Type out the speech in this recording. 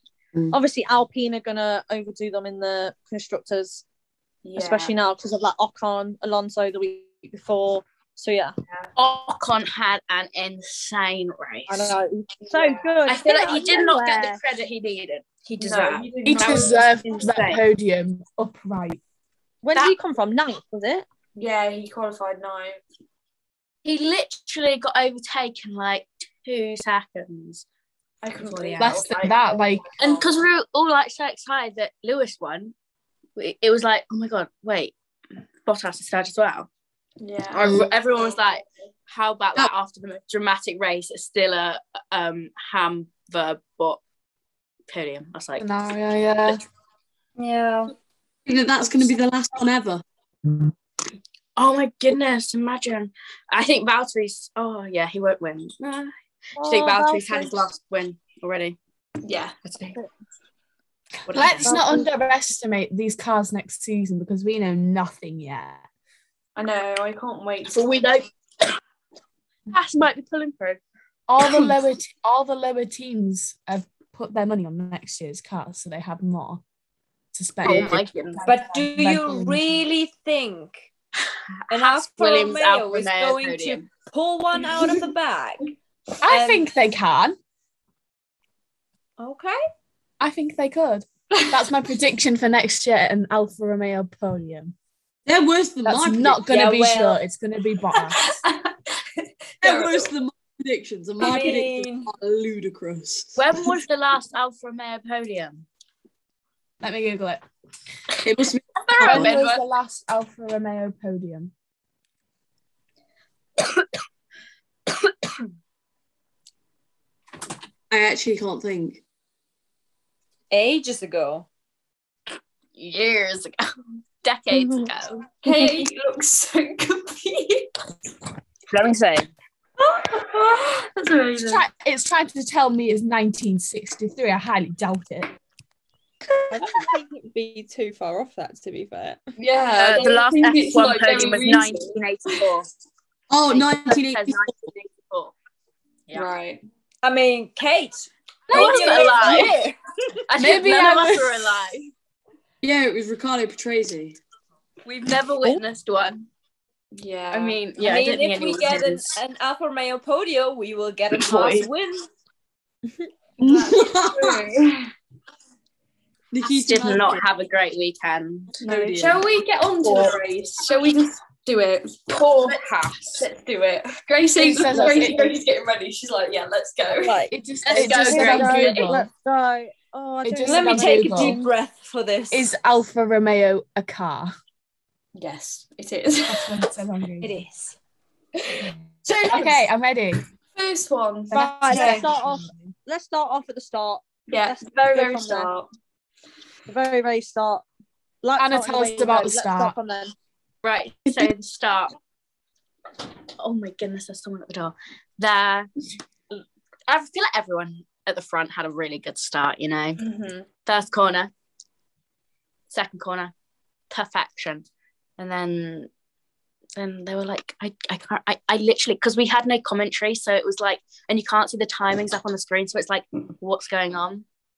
Mm. Obviously, Alpine are gonna overdo them in the constructors, yeah, especially now because of like Ocon, Alonso the week before. So yeah, Ocon had an insane race. I don't know. So Yeah. good. I feel like Out he of did not get nowhere. the credit he needed. He No, deserved. you do He not- deserved that insane. podium upright. When that- did he come from? Ninth, was it? Yeah, he qualified ninth. He literally got overtaken like two seconds. I couldn't Well, believe yeah. Less than that, like And because we were all like so excited that Lewis won, we- it was like, oh my god, wait, Bottas is third as well. yeah, Or everyone was like, how about that after the most dramatic race, it's still a um ham verb but podium. I was like, scenario, yeah. Yeah. That that's going to be the last one ever. oh my goodness, imagine. I think Valtteri's. Oh yeah, he won't win. Uh, I think Oh, Valtteri's had Valtteri. his last win already. yeah. I think. What Let's happened? not underestimate these cars next season because we know nothing yet. I know. I can't wait. So we know Ash might be pulling through. All the lower t- all the lower teams have put their money on next year's cars, so they have more to spend. Oh my goodness. But do you Verstappen. really think an Haas Alfa Williams Alfa Romeo is Romeo going podium. to pull one out of the bag? I Um, think they can. Okay. I think they could. That's my prediction for next year: an Alfa Romeo podium. They're worse than That's my predictions. not going to Yeah, be well- sure. It's going to be Bottas. They're worse than my predictions, and my I mean- predictions are ludicrous. When was the last Alfa Romeo podium? Let me Google it. it must be I When don't remember. was the last Alfa Romeo podium? I actually can't think. Ages ago. Years ago, decades ago. Kate looks so confused. Let me say. That's Mm-hmm. amazing. It's, try- it's trying to tell me it's 1963. I highly doubt it. I don't think it would be too far off that, to be fair. Uh, Yeah. the last F1 podium was nine. 1984. Oh, It says 1980. 1984. Yeah. Right. I mean, Kate. I wasn't alive. Yeah. I think Maybe none I of us was- were alive. Yeah, it was Riccardo Patrese. We've never witnessed one. Yeah. Oh. I mean, yeah, I, I mean, don't think if we anyone get an, has. an Alfa Romeo Podio, we will get a Good boy. class win. Nikita did not Mazepin. have a great weekend. No, Oh dear. shall we get on to the race? Shall we just do it? Poor Cass. Let's do it. Gracie, It says us, Gracie, it- Gracie's getting ready. She's like, yeah, let's go. Like, It just, Let's it go, just said on Gracie. Google Let's go. Oh, I It don't just Let said me on take a Google. deep breath for this. is Alfa Romeo a car? Yes, it is. That's what it said on Google. It is. so, Okay, I'm ready. first one. Right, Back let's to start off. Let's start off at the start. yeah, let's very, go very from there. start. The very, very start. Like Anna, starting tell the us way you about go. the Let's start. from then. Right, so the start. Oh my goodness, there's someone at the door. There, I feel like everyone at the front had a really good start, you know. Mhm. First corner, second corner, perfection. And then then they were like, I, I can't, I, I literally, because we had no commentary. So it was like, and you can't see the timings up on the screen. So it's like, what's going on?